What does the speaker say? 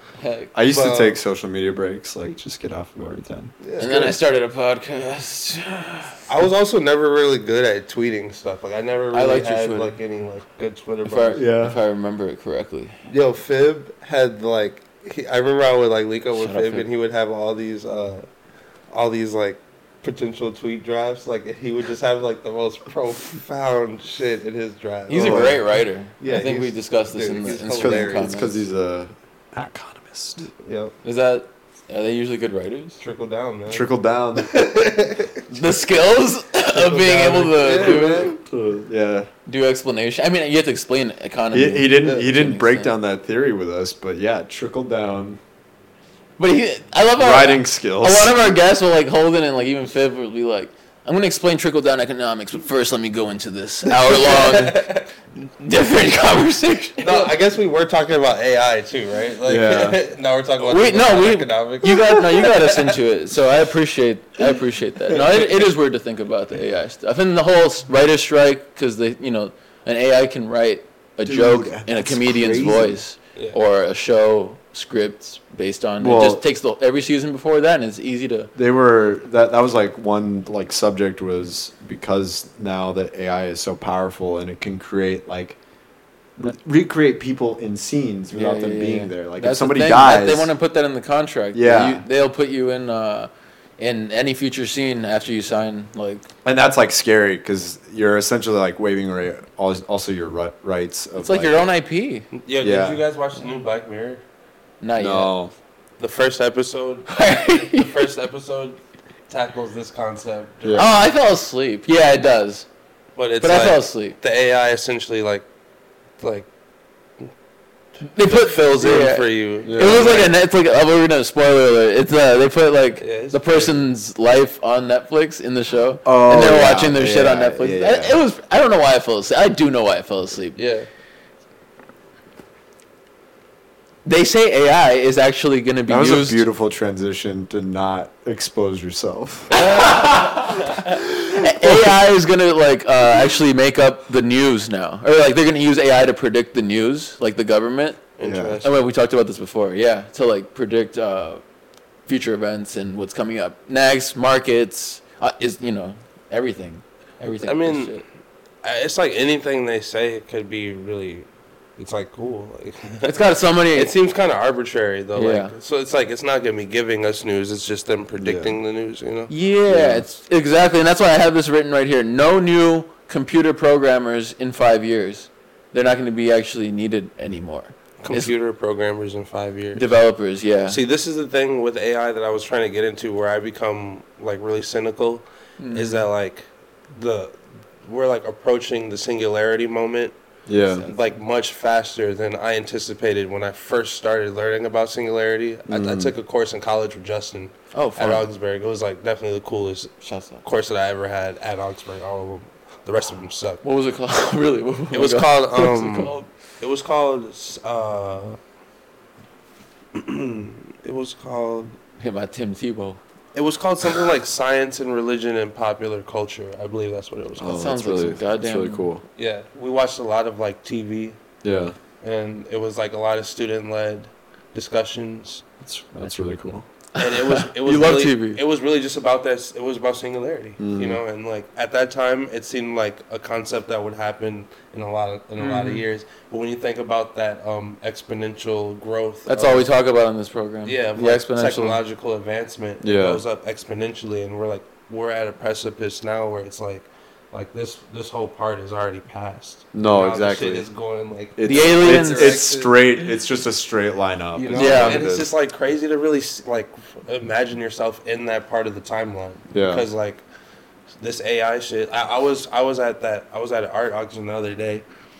Heck. I used Well- to take social media breaks, like just get off of everything. Yeah. And then I started a podcast. I was also never really good at tweeting stuff. Like I never really I liked your had Twitter. like any like good Twitter. If I. Yeah. if I remember it correctly. Yo, Fib had like he, I remember I would like link up with Fib, Fib. and he would have all these uh all these like potential tweet drafts. Like he would just have like the most profound shit in his draft. He's a Oh, great writer. Yeah, I think we discussed this dude, in the he's Instagram comments. It's because he's a economist. Yep. Is that? Are they usually good writers? Trickle down, man. Trickle down. The skills of being down. able to Yeah, do, man. to- yeah. do explanation. I mean, you have to explain economy. He, he didn't. He didn't break extent. down that theory with us, but yeah, trickle down But he, I love our writing skills. A lot of our guests will like hold it and like even Fib will be like, I'm gonna explain trickle down economics, but first let me go into this hour long different conversation. No, I guess we were talking about AI too, right? Like, Yeah. now we're talking about We- no, we- economics. You got no, you got us into it, so I appreciate I appreciate that. No, it, it is weird to think about the AI stuff and the whole writer strike because they, you know, an AI can write a Dude, joke in a comedian's crazy. voice Yeah. or a show script based on. Well- it just takes the every season before that, and it's easy to. they were that that was like one like subject was because now that AI is so powerful and it can create like re- recreate people in scenes without Yeah, them yeah, being yeah. there. Like That's if the somebody thing, dies, that- they want to put that in the contract. Yeah. You- they'll put you in uh, in any future scene after you sign. Like, and that's like scary because you're essentially like waiving away also your rights. Of, it's like, your own IP. Yo, Yeah. did you guys watch the new Black Mirror? Not no. The first episode. the first episode tackles this concept. Yeah. Oh, I fell asleep. Yeah, it does. But it's but I fell asleep. the AI essentially like like They put fills in yeah. for you. Yeah. It was like a net- it's like oh, we're gonna spoiler alert. It's uh they put like Yeah, the great. person's life on Netflix in the show, Oh, and they're yeah, watching their shit on Netflix. yeah, I- It was I don't know why I fell asleep. I do know why I fell asleep. Yeah. They say AI is actually gonna be That was used. a beautiful transition to not expose yourself. AI is gonna like uh, actually make up the news now, or like they're gonna use AI to predict the news, like the government. Interesting. I mean, we talked about this before, yeah, to like predict uh, future events and what's coming up next, markets, uh, is you know everything, everything. I mean, Shit. It's like anything they say could be really. It's like cool. Like, it's got so many. it seems kind of arbitrary though. Yeah. Like, so it's like it's not gonna be giving us news. It's just them predicting the news. You know. yeah, it's exactly, and that's why I have this written right here. No new computer programmers in five years. They're not going to be actually needed anymore. Computer programmers in five years. Developers, yeah. See, this is the thing with AI that I was trying to get into, where I become like really cynical, Mm-hmm. is that like the we're like approaching the singularity moment Yeah. like much faster than I anticipated when I first started learning about singularity. I, I took a course in college with Justin oh, at fun. Augsburg. It was like definitely the coolest course that I ever had at Augsburg. All of them, the rest of them suck. What was it called? really? What, what It was it called. What was Um, it called? It was called. Uh, it was called. Hit by Tim Tebow. It was called something like Science and Religion and Popular Culture. I believe that's what it was That called. sounds Oh, that's like really, that's goddamn- really cool. Yeah, we watched a lot of like TV, Yeah, and it was like a lot of student-led discussions. that's that's really cool. And it was it was You love really, TV. It was really just about this. It was about singularity, Mhm. you know. And like at that time, it seemed like a concept that would happen in a lot of in a lot of Mhm. years. But when you think about that um, exponential growth, That's of- all we talk about in this program. Yeah, of, the like, exponential. technological advancement Yeah. goes up exponentially, and we're like we're at a precipice now where it's like like this this whole part is already passed. No, Now exactly. shit is going like It's, The aliens- It's, it's straight. It's just a straight line up. you know, Yeah. and it's just like crazy to really like imagine yourself in that part of the timeline. Yeah. Because like this AI shit, I, I was I was at that I was at an art auction the other day,